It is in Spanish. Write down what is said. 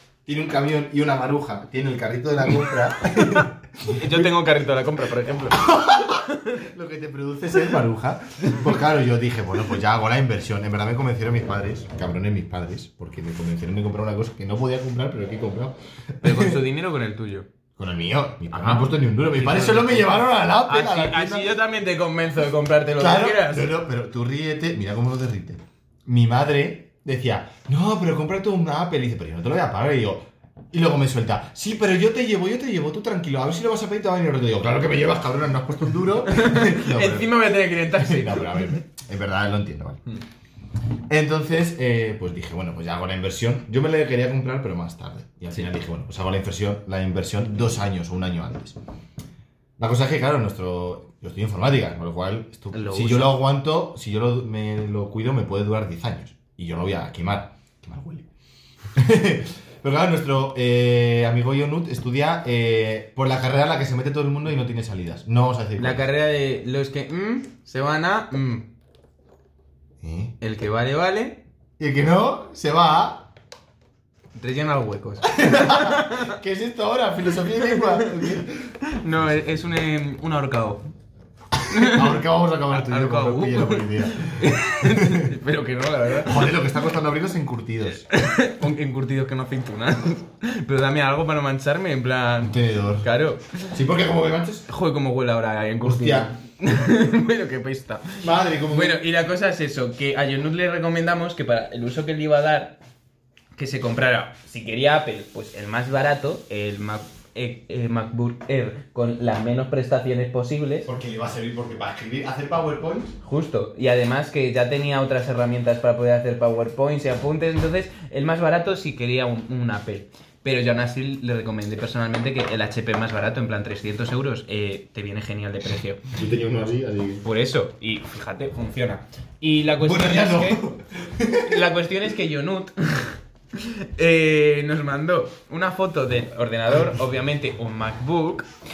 tiene un camión y una maruja tiene el carrito de la compra, yo tengo carrito de la compra, por ejemplo. lo que te produce ser maruja. Pues claro, yo dije, bueno, pues ya hago la inversión. En verdad me convencieron mis padres, cabrones mis padres, porque me convencieron de comprar una cosa que no podía comprar, pero que he comprado. Pero con su dinero o con el tuyo. Con el mío, mis Ah. padres no han puesto ni un duro. Mis padres solo me llevaron a la Apple, a Así, la tienda. así yo también te convenzo de comprarte lo Claro, que quieras. no, no, pero tú ríete, mira cómo lo derrite. Mi madre decía, no, pero cómprate una Apple. Y dice, pero yo no te lo voy a pagar. Y digo, y luego me suelta, sí, pero yo te llevo, yo te llevo, tú tranquilo, a ver si lo vas a pedir, te va a venir. otro". Y digo, claro que me llevas, cabrón, no has puesto un duro. No, pero- Encima voy a tener que ir en taxi. Sí, no, pero a ver, es verdad, lo entiendo, vale. Mm. Entonces, eh, pues dije, bueno, pues ya hago la inversión. Yo me la quería comprar, pero más tarde. Y al final dije, bueno, pues hago la inversión, la inversión dos años o un año antes. La cosa es que, claro, nuestro. Yo estudio informática, con lo cual, esto- Lo si yo lo aguanto, si yo lo, me lo cuido, me puede durar 10 años. Y yo lo voy a quemar. Quemar huele. Pero claro, nuestro eh, amigo Yonut estudia eh, por la carrera en la que se mete todo el mundo y no tiene salidas. No vamos a decir. La cuál. carrera de los que mm, se van a. mm. ¿Eh? El que vale, vale. Y el que no, se va Rellena los huecos. a. ¿Qué es esto ahora? ¿Filosofía y lengua? No, es es un, eh, un ahorcado. Ahora que vamos a acabar tú y yo Ahorcado. con lo que pille la policía. Pero que no, la verdad. Joder, lo que está costando abrirlos encurtidos. Con encurtidos que no aceitunas. Pero dame algo para no mancharme, en plan. Un tenedor. Claro. Sí, porque como me manches. Joder, cómo huele ahora encurtido. Hostia. Pero qué pesta. Madre, como. Bueno, y la cosa es eso, que a Yonut le recomendamos que para el uso que le iba a dar, que se comprara, si quería Apple, pues el más barato, el Mac- eh, eh, MacBook Air, con las menos prestaciones posibles, Porque le va a servir porque para escribir, hacer PowerPoint. justo. Y además que ya tenía otras herramientas para poder hacer PowerPoints y apuntes, entonces el más barato si quería un, un Apple. Pero yo aún así le recomendé personalmente que el HP más barato, en plan 300 euros, eh, te viene genial de precio. Yo tenía uno así, así que. Por eso, y fíjate, funciona. Y la cuestión Bueno, ya es no. que. La cuestión es que Yonut eh, nos mandó una foto del ordenador, obviamente un MacBook,